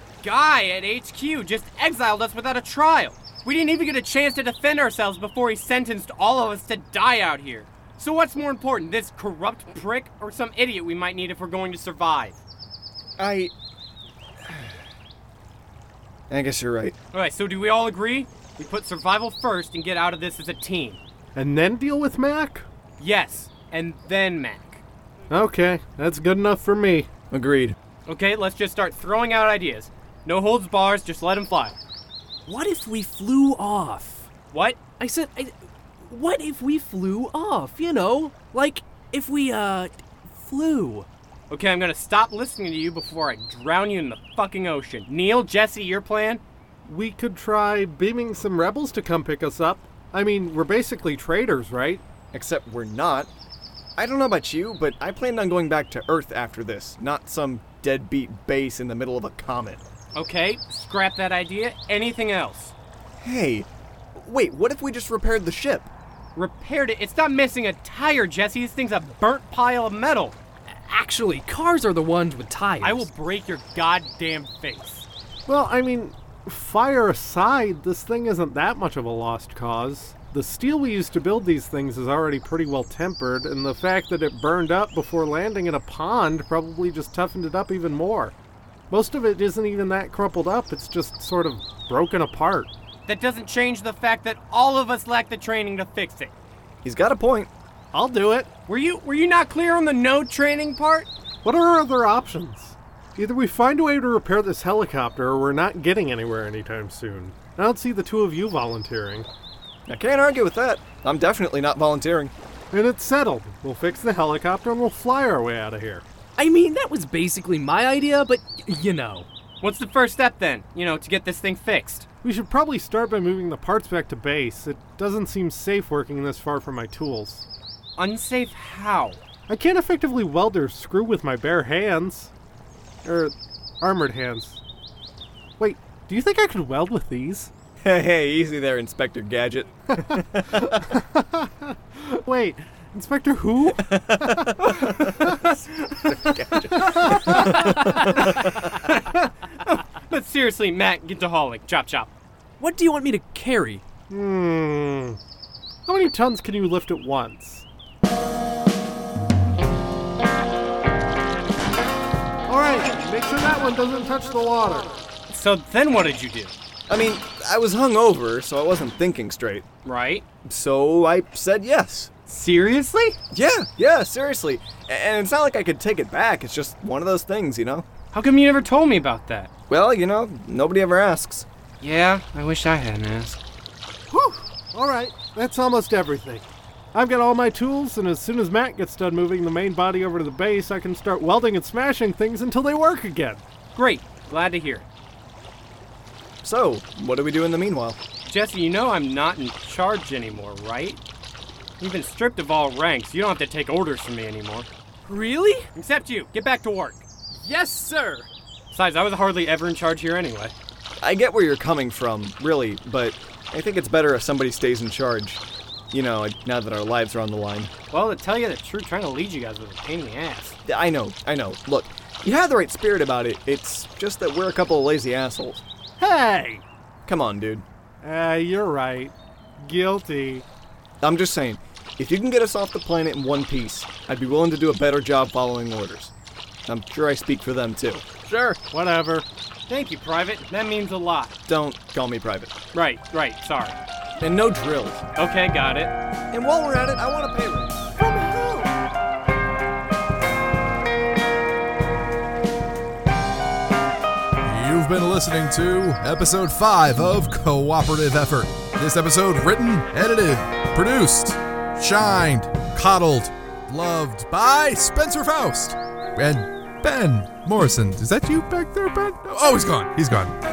guy at HQ just exiled us without a trial. We didn't even get a chance to defend ourselves before he sentenced all of us to die out here. So, what's more important, this corrupt prick or some idiot we might need if we're going to survive? I. I guess you're right. Alright, so do we all agree? We put survival first and get out of this as a team. And then deal with Mac? Yes, and then Mac. Okay, that's good enough for me. Agreed. Okay, let's just start throwing out ideas. No holds bars, just let them fly. What if we flew off? What? I said, I, what if we flew off? You know, like if we, uh, flew. Okay, I'm gonna stop listening to you before I drown you in the fucking ocean. Neil, Jesse, your plan? We could try beaming some rebels to come pick us up. I mean, we're basically traitors, right? Except we're not. I don't know about you, but I planned on going back to Earth after this, not some deadbeat base in the middle of a comet. Okay, scrap that idea. Anything else? Hey, wait, what if we just repaired the ship? Repaired it. It's not missing a tire, Jesse. This thing's a burnt pile of metal. Actually, cars are the ones with tires. I will break your goddamn face. Well, I mean, fire aside, this thing isn't that much of a lost cause. The steel we use to build these things is already pretty well tempered, and the fact that it burned up before landing in a pond probably just toughened it up even more. Most of it isn't even that crumpled up, it's just sort of broken apart. That doesn't change the fact that all of us lack the training to fix it. He's got a point. I'll do it. Were you were you not clear on the no training part? What are our other options? Either we find a way to repair this helicopter, or we're not getting anywhere anytime soon. I don't see the two of you volunteering. I can't argue with that. I'm definitely not volunteering. And it's settled. We'll fix the helicopter and we'll fly our way out of here. I mean, that was basically my idea, but y- you know. What's the first step then? You know, to get this thing fixed. We should probably start by moving the parts back to base. It doesn't seem safe working this far from my tools. Unsafe how? I can't effectively weld or screw with my bare hands. Or armored hands. Wait, do you think I could weld with these? Hey, hey, easy there, Inspector Gadget. Wait, Inspector who? But seriously, Matt, get to hauling. Chop chop. What do you want me to carry? Hmm. How many tons can you lift at once? Alright, make sure that one doesn't touch the water. So then what did you do? I mean, I was hungover, so I wasn't thinking straight. Right? So I said yes. Seriously? Yeah, yeah, seriously. A- And it's not like I could take it back, it's just one of those things, you know? How come you never told me about that? Well, you know, nobody ever asks. Yeah, I wish I hadn't asked. Whew! Alright, that's almost everything. I've got all my tools, and as soon as Matt gets done moving the main body over to the base, I can start welding and smashing things until they work again. Great. Glad to hear. So, what do we do in the meanwhile? Jesse, you know I'm not in charge anymore, right? You've been stripped of all ranks. You don't have to take orders from me anymore. Really? Except you. Get back to work. Yes, sir. Besides, I was hardly ever in charge here anyway. I get where you're coming from, really, but I think it's better if somebody stays in charge. You know, now that our lives are on the line. Well, to tell you the truth, trying to lead you guys was a pain in the ass. I know, I know. Look, you have the right spirit about it. It's just that we're a couple of lazy assholes. Hey! Come on, dude. Ah, you're right. Guilty. I'm just saying, if you can get us off the planet in one piece, I'd be willing to do a better job following orders. I'm sure I speak for them too. Sure. Whatever. Thank you, Private. That means a lot. Don't call me private. Right, right. Sorry. And no drills. Okay, got it. And while we're at it, I want a pay raise. You've been listening to episode 5 of Cooperative Effort. This episode written, edited, produced, shined, coddled, loved by Spencer Faust and Ben Morrison. Is that you back there, Ben? Oh, he's gone. He's gone.